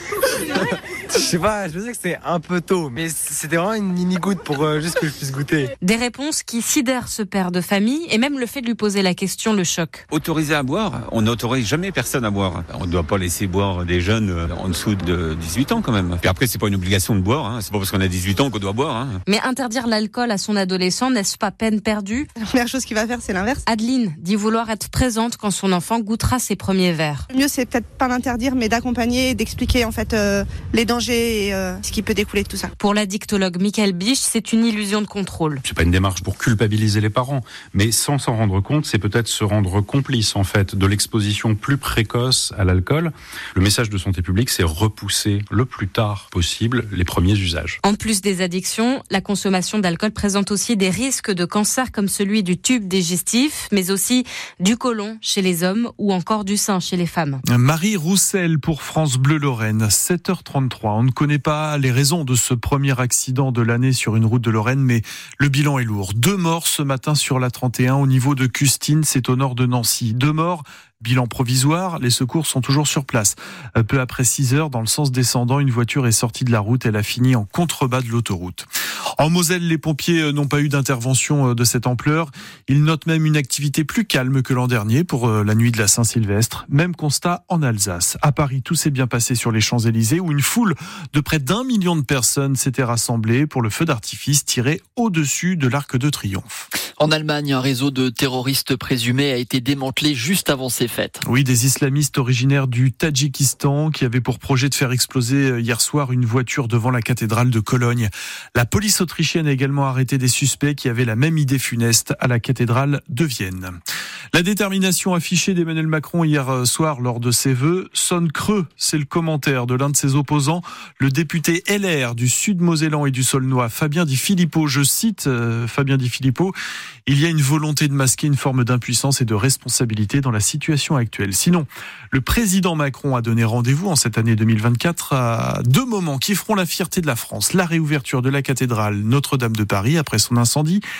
Je sais pas, je sais que c'est un peu tôt, mais c'était vraiment une mini goutte pour euh, juste que je puisse goûter. Des réponses qui sidèrent ce père de famille et même le fait de lui poser la question le choque. Autorisé à boire, on n'autorise jamais personne à boire. On ne doit pas laisser boire des jeunes euh, en dessous de 18 ans quand même. Et après, c'est pas une obligation de boire. Hein. C'est pas parce qu'on a 18 ans qu'on doit boire. Hein. Mais interdire l'alcool à son adolescent, n'est-ce pas peine perdue? La première chose qu'il va faire, c'est l'inverse. Adeline dit vouloir être présente quand son enfant goûtera ses premiers verres. Le mieux, c'est peut-être pas d'interdire, mais d'accompagner et d'expliquer en fait euh, les dangers et euh, ce qui peut découler de tout ça. Pour la dictologue Michael Biche, c'est une illusion de contrôle. C'est pas une démarche pour culpabiliser les parents, mais sans s'en rendre compte, c'est peut-être se rendre complice en fait de l'exposition plus précoce à l'alcool. Le message de santé publique, c'est repousser le plus tard possible les premiers usages. En plus des addictions, la consommation d'alcool présente aussi des risques de cancer comme celui du tube digestif, mais aussi du côlon chez les hommes ou encore du sein chez les femmes. Marie Roussel pour France Bleu Lorraine, 7h33. On ne connaît pas les raisons de ce premier accident de l'année sur une route de Lorraine, mais le bilan est lourd. Deux morts ce matin sur la 31 au niveau de Custine, c'est au nord de Nancy. Deux morts Bilan provisoire, les secours sont toujours sur place. Euh, Peu après 6 heures, dans le sens descendant, une voiture est sortie de la route. Elle a fini en contrebas de l'autoroute. En Moselle, les pompiers euh, n'ont pas eu d'intervention euh, de cette ampleur. Ils notent même une activité plus calme que l'an dernier pour la nuit de la Saint-Sylvestre. Même constat en Alsace. À Paris, tout s'est bien passé sur les Champs-Élysées où une foule de près d'un million de personnes s'était rassemblée pour le feu d'artifice tiré au-dessus de l'Arc de Triomphe. En Allemagne, un réseau de terroristes présumés a été démantelé juste avant ces Oui, des islamistes originaires du Tadjikistan qui avaient pour projet de faire exploser euh, hier soir une voiture devant la cathédrale de Cologne. La police autrichienne a également arrêté des suspects qui avaient la même idée funeste à la cathédrale de Vienne. La détermination affichée d'Emmanuel Macron hier euh, soir lors de ses vœux sonne creux. C'est le commentaire de l'un de ses opposants, le député LR du Sud-Mosellan et du Saulnois, Fabien Di Filippo. Je cite euh, Fabien Di Filippo. Il y a une volonté de masquer une forme d'impuissance et de responsabilité dans la situation actuelle. Sinon, le président Macron a donné rendez-vous en cette année 2024 à deux moments qui feront la fierté de la France. La réouverture de la cathédrale Notre-Dame de Paris après son incendie